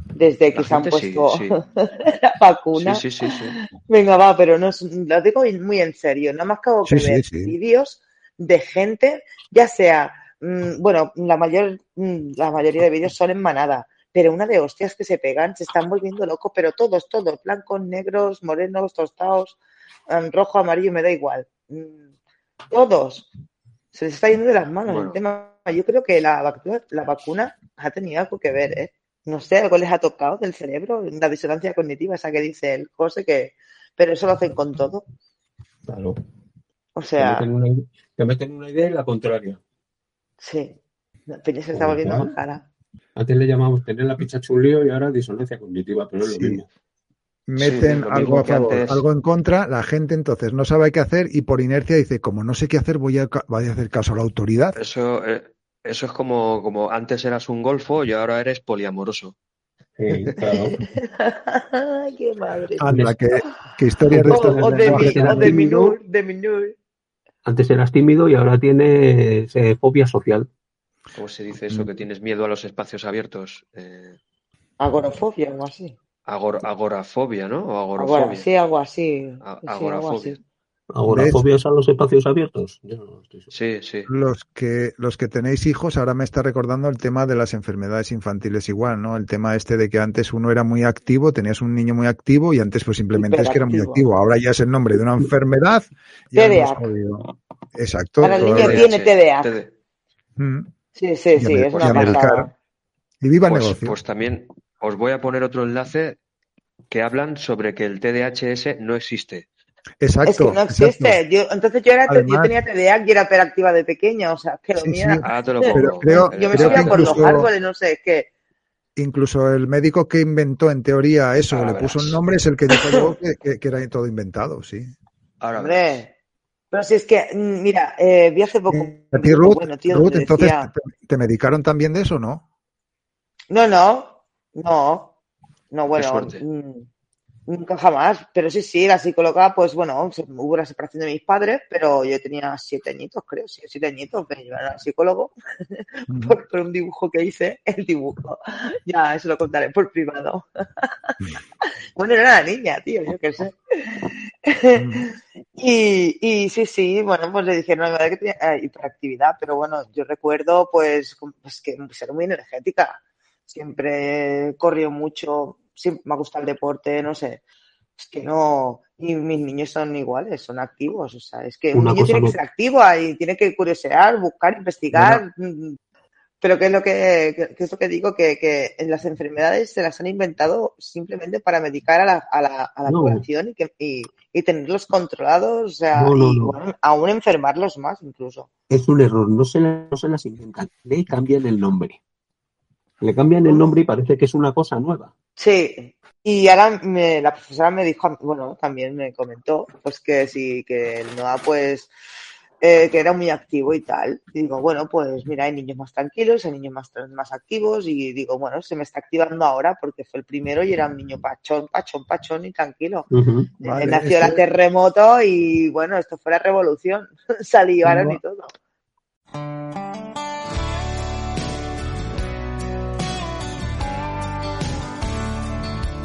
desde que se han puesto la vacuna. Sí, sí, sí, Venga, va, pero no lo digo muy en serio. Nada más que hago que ver vídeos de gente, ya sea, mm, bueno, la mayor, mm, la mayoría de vídeos son en manada, pero una de hostias que se pegan, se están volviendo locos, pero todos, todos, blancos, negros, morenos, tostados, mm, rojo, amarillo, me da igual. Todos. Se les está yendo de las manos el tema. Yo creo que la, la vacuna ha tenido algo que ver, ¿eh? no sé, algo les ha tocado del cerebro, la disonancia cognitiva, esa que dice el José, que, pero eso lo hacen con todo. Claro. O sea. Te meten una, idea y la contraria. Sí. La peña se está volviendo más cara. Antes le llamamos tener la picha chulío y ahora disonancia cognitiva, pero es lo mismo. Meten algo a favor, algo en contra, la gente entonces no sabe qué hacer y por inercia dice, como no sé qué hacer, voy a, voy a hacer caso a la autoridad. Eso, eh, eso es como, como antes eras un golfo y ahora eres poliamoroso. Sí, claro. ¡Qué madre! Anda, qué, historia de, o, de, minur, de Antes eras tímido y ahora tienes eh, fobia social. ¿Cómo se dice eso? Que tienes miedo a los espacios abiertos. Eh... Agorafobia, algo así. agorafobia, ¿no? O agorafobia. sí, algo así. agorafobia. ¿Agorafobias a los espacios abiertos? sí, sí. Los que, los que tenéis hijos, ahora me está recordando el tema de las enfermedades infantiles igual, ¿no? El tema este de que antes uno era muy activo, tenías un niño muy activo y antes pues simplemente es que era muy activo. Ahora ya es el nombre de una enfermedad. TDA. Exacto. Ahora el niño tiene TDA. Mm. Sí, sí, sí, es una pasada. Y viva el pues, negocio. Pues también os voy a poner otro enlace que hablan sobre que el TDHS no existe. Exacto. Es que no existe. Yo, entonces yo, era, yo tenía TDA y era hiperactiva de pequeña, o sea, que lo mío. Ah, te lo pongo. yo me subía por los árboles, no sé, es que. Incluso el médico que inventó en teoría eso, le puso un nombre, es el que dijo luego que, era todo inventado, sí. Ahora Hombre, pero si es que, mm, mira, eh, vi hace poco. Eh, ¿A ti, Ruth, entonces, te, medicaron también de eso, no? No, no, no. No, bueno, Nunca jamás, pero sí, sí, la psicóloga, pues bueno, hubo una separación de mis padres, pero yo tenía siete añitos, creo, sí, siete añitos, me llevaron al psicólogo por, un dibujo que hice, el dibujo. Ya, eso lo contaré por privado. bueno, era la niña, tío, yo qué sé. y, y sí, sí, bueno, pues le dijeron a mi madre que tenía eh, hiperactividad, pero bueno, yo recuerdo, pues, pues que ser muy energética. Siempre corrió mucho, siempre me ha gustado el deporte, no sé. Es que no. Y mis niños son iguales, son activos. O sea, es que un niño tiene que ser activo y tiene que curiosear, buscar, investigar. Mm, pero ¿qué es lo que, es lo que digo? Que, que las enfermedades se las han inventado simplemente para medicar a la, a la, a la población y, que, y, tenerlos controlados, o sea, y, aún enfermarlos más incluso. Es un error, no se, no se las inventan, le cambian el nombre. Le cambian el nombre y parece que es una cosa nueva. Sí, y ahora me, la profesora me dijo, bueno, también me comentó, pues que sí, que el NOA, pues, eh, que era muy activo y tal. Y digo, bueno, pues mira, hay niños más tranquilos, hay niños más, más activos, y digo, bueno, se me está activando ahora porque fue el primero y era un niño pachón, pachón, pachón y tranquilo. Eh, nació el terremoto y bueno, esto fue la revolución. Salivaron y todo.